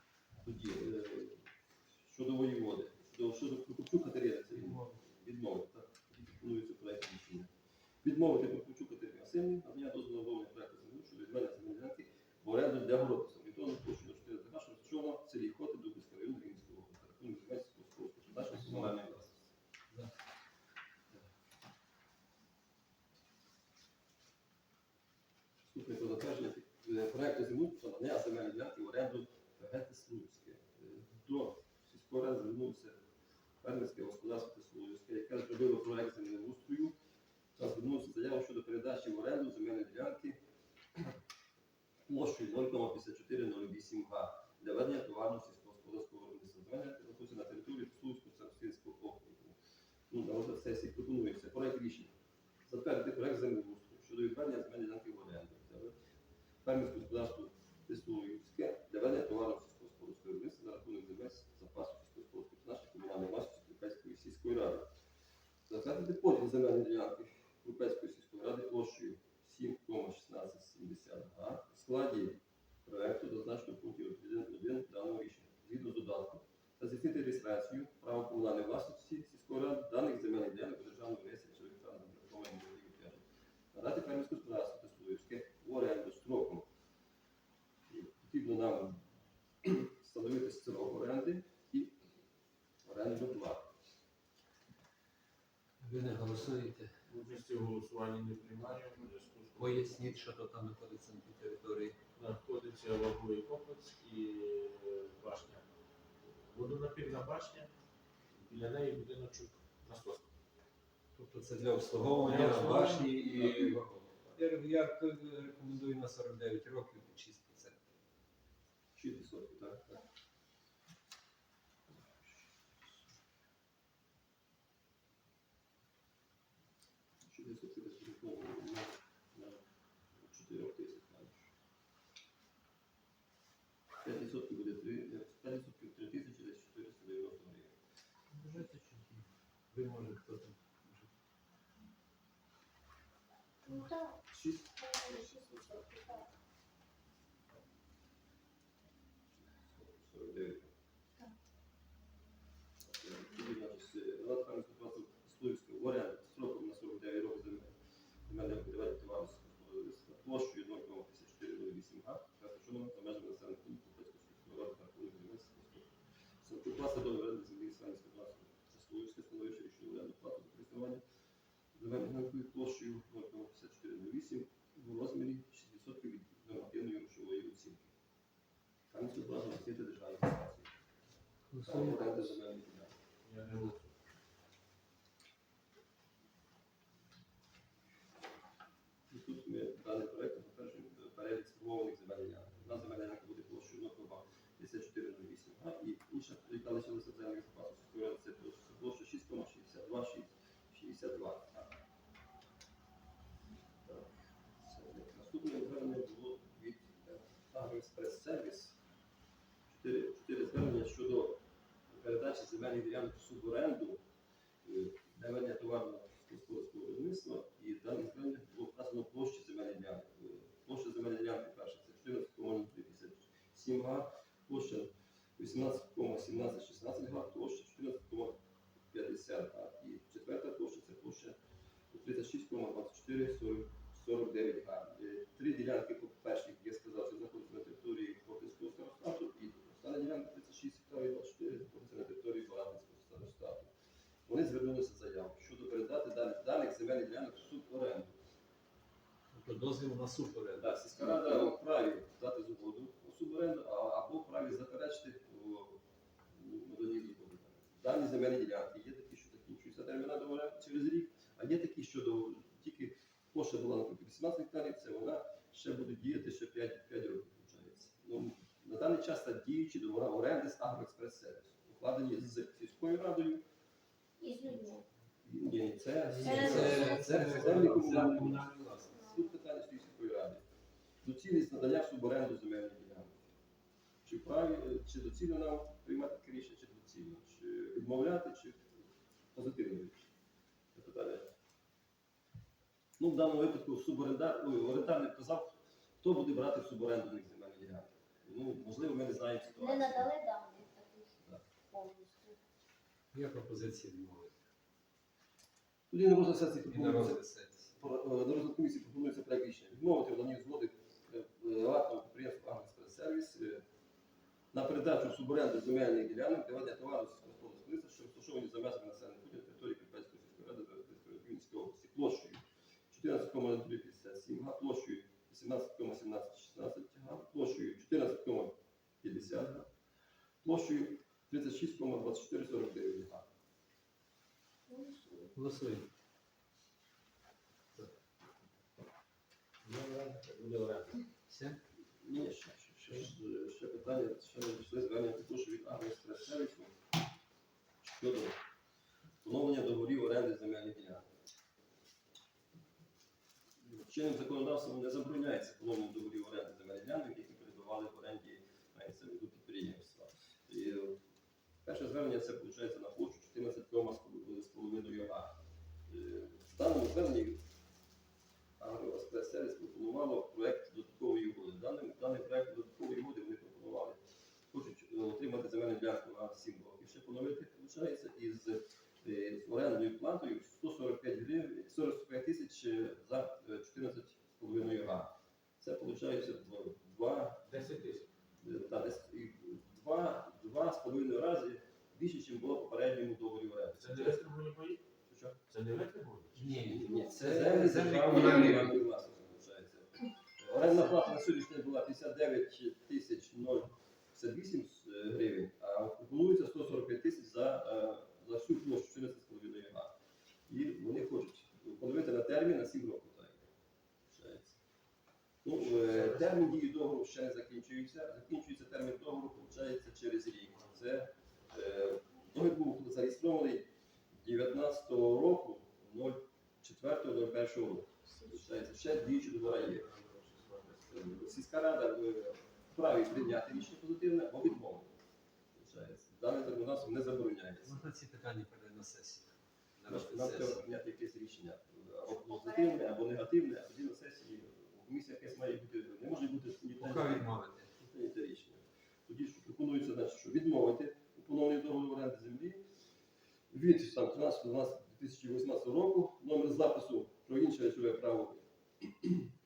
Тоді е, щодо воєводи, щодо, Прокопчук він відмовити. Так? Які пропонуються проєкт рішення. Відмовити Прокопчук Катерині Васильівні, надання дозволу на проєкту землі щодо відведення земельної ділянки в оренду для городництва орієнтовною площею до 14 га, що розташовано в селі Коти Дубинського району області. За рахунок земель сільськогосподарського призначення комунальної власності. За. Наступне про затвердження е, проекту землеустрою про надання земельної ділянки в оренду ПГ Теслуцьке. Е, До сільської ради звернувся фермерське господарство Теслуцьке, яке зробило проект землеустрою та звернувся з заявою щодо передачі в оренду земельної ділянки площею 0,5408 га для ведення товарного сільськогосподарського виробництва. Земельна знаходиться на території Слуцького старостинського округу. Ну, на розгляд сесії пропонується проект рішення. Затвердити проект землеустрою щодо відведення земельної ділянки в оренду. для Фермерського Тисловське для ведення товарного сільськогосподарського виробництва на рахунок земель запасу сільськогосподарської нашої комунальної власності Крупецької сільської ради. Затвердити поділ земельної ділянки Крупецької сільської ради площею 7,1670 га в складі проекту зазначено в пункті 1 даного рішення. Згідно з додатком та здійснити реєстрацію права комунальної власності сільської ради даних земельних ділянок у державному реєстрі чи електронному документі відповідно. Надати фермерське господарство Теслуївське в оренду строком. І Потрібно нам встановити строк оренди і оренду плату. Ви не голосуєте. Участі в голосуванні не приймаю, Поясніть, що то там знаходиться на тій території. знаходиться ваговий комплекс і е, башня. Водонапірна башня, біля неї будиночок насос. Тобто це для обслуговування Для башні і вагону. Я, я рекомендую на 49 років 6%. 6%, так? так. Шість відсотків десь буде, ну, на- на 4 тисяч, знаєш. 5 відсотків буде 3, 5% 3 тисячі, десь 490 гривень. Ви може хто там. Ну так, 6 це буде 6%, так. 49. Так. Тоді, значить, Рада Фермерського класу Слуївського в оренду строком на 49 років земель. Земельне будівельне товариство площею 0,5408 га, розташовано за межами населених пунктів Купецької ради та рахунок земель сільського класу до оренди землі Фермерського класу Слуївське становище рішення оренду плату за користування земельною площею 0,5408 в розмірі 6% від нормативної грошової оцінки. Земельних ділянок. Я не голосую. І тут ми даний проект затверджуємо перелік сформованих земельних. Одна земельна ділянка буде площею 0,5408 га, і інша, яка лишилася в земельних запасах це площа 6,6262. Так. Наступне звернення було від е, Агроекспрес-сервіс. Чотири, звернення щодо передачі земельних ділянок в суборенду е, для ведення товарного господарського виробництва і в даних зверненнях було вказано площі земельних ділянок. Е, Площа земельної ділянки перша це 14,57 га, площа 18,1716 га, площа 14,50 га. І четверта площа це площа 36,2449 га. Е, Три ділянки по першій, як я сказав, це знаходяться на території Кропинського старостату, і остання ділянка 36 гектарів 24 знаходиться на території Балатинського старостату. Вони звернулися з заявою щодо передати даних, даних земельних ділянок в суборенду. Тобто дозвіл на суперед. Так, сільська рада вправі дати згоду у суборенду, або вправі заперечити у наданні згоди. Дані земельні ділянки є такі, що закінчуються терміна договору через рік, а є такі, що до, тільки площа була наприклад 18 гектарів, це вона ще буде діяти ще 5, 5 років, виходить. Ну, на даний час та діючі договори оренди з Агроекспрес-сервісу, укладені з сільською радою. І з людьми. Ні, це, Ні, Це- Це, це, це землі комунальні комунальної власності. Тут питання стоїть сільської ради. Доцільність надання в суборенду земельних ділянок. Чи вправі, е, чи доцільно нам приймати таке рішення, чи доцільно, чи відмовляти, чи позитивно рішення. Це питання. Ну, в даному випадку суборендар, ой, орендар казав, хто буде брати в суборенду в них земельні ділянки. Ну, можливо, ми не знаємо Не ситуацію. надали даних таких Так. повністю. Є пропозиції відмовити. Тоді на розгляд сесії І на пропонується розгляд сесії. Е, На розгляд комісії пропонується проект відмовити в наданні згоди е, е, актового підприємства «Агроекспрес-сервіс» е, на передачу суборенду земельних ділянок для ведення товару сільськогосподарського листа, що розташовані за межами населених пунктів території Кирпецької сільської ради Вінницької області площею 14,0357 га, площею 18,1716 га, площею 14,50 га, площею 36,2449 га. Голосуємо. Голосуємо. Є оренда, буде оренда. Ні, ще, питання, ще не дійшли звернення також від агроекспрес-сервісу щодо поновлення договорів оренди земельних ділянок. Чинним законодавством не забороняється поновлення договорів оренди земельних ділянок, які перебували в оренді мається підприємства. І перше звернення це виходить на площу 14,5 га. Е, В даному зверненні Агроекспрес-сервіс пропонувало проект додаткової угоди. Даний, даний проект додаткової угоди вони пропонували. Хочуть е, отримати земельну ділянку на 7 років. Ще поновити, виходить, із е, з орендною платою 145 гривень, 45 тисяч е, за е, 14,5 га. Це виходить два, 10 тисяч. е, та, десь і два, два з половиною рази більше, ніж було в попередньому договорі оренди. Це не витримані бої? Що? Це не витримані? Ні, Ні, це Це землі землі державної комунальної. комунальної власності, виходить. Орендна плата на сьогоднішній була 59 тисяч 058 гривень, а пропонується 145 тисяч за, е, за всю площу 14,5 га. І вони хочуть поновити на термін на 7 років. Ну, е, термін дії договору ще не закінчується. Закінчується термін договору, виходить, через рік. Це е, договір був зареєстрований 19 року 04.01 року. Ще діючі договори є. Сільська рада е, вправі прийняти рішення позитивне або відмовити. Дане законодавство не забороняється. Можна ці питання перейти на сесію. Нам треба прийняти якесь рішення або позитивне, або негативне, а тоді на сесії комісія якась має бути, не може бути відмовити. рішення. Тоді що пропонується, значить, що відмовити у поновленні договору оренди землі від там, 13 12 2018 року, номер запису про інше речове право